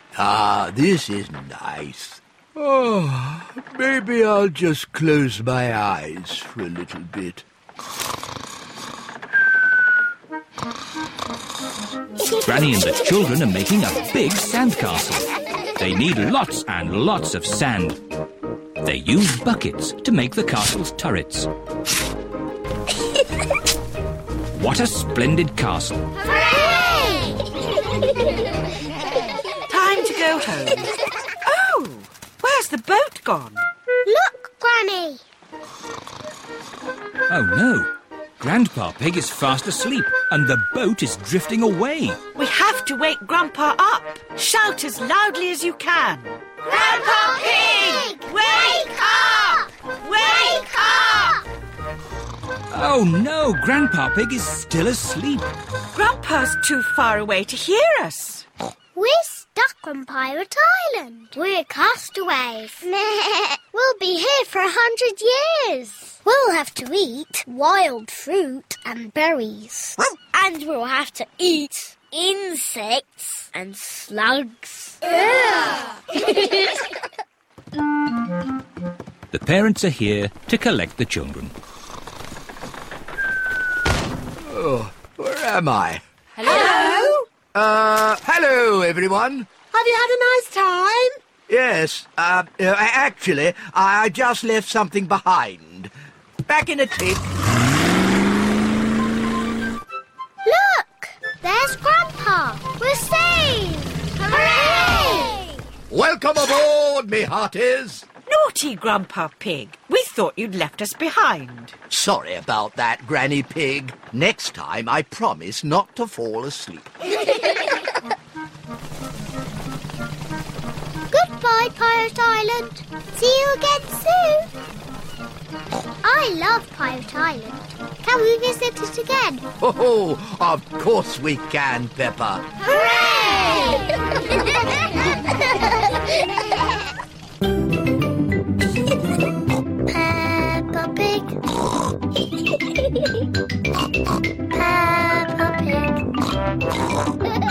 Ah, this is nice. Oh, maybe I'll just close my eyes for a little bit. Granny and the children are making a big sandcastle. They need lots and lots of sand. They use buckets to make the castle's turrets. what a splendid castle! Hooray! Time to go home. Oh, where's the boat gone? Look, Granny. Oh no! Grandpa Pig is fast asleep and the boat is drifting away. We have to wake Grandpa up. Shout as loudly as you can. Grandpa Pig, wake up! Wake up! Oh no! Grandpa Pig is still asleep. Grandpa's too far away to hear us. We're stuck on Pirate Island. We're castaways. we'll be here for a hundred years. We'll have to eat wild fruit and berries. and we'll have to eat insects and slugs. The parents are here to collect the children. Where am I? Hello? Uh, hello, everyone. Have you had a nice time? Yes, uh, uh, actually, I just left something behind. Back in a tick. Look! There's Grandpa. We're saved! Hooray! Welcome aboard, me hearties. Naughty Grandpa Pig. We thought you'd left us behind. Sorry about that, Granny Pig. Next time, I promise not to fall asleep. Goodbye, Pirate Island. See you again soon. I love Pirate Island. Can we visit it again? Oh, of course we can, Peppa. Hooray!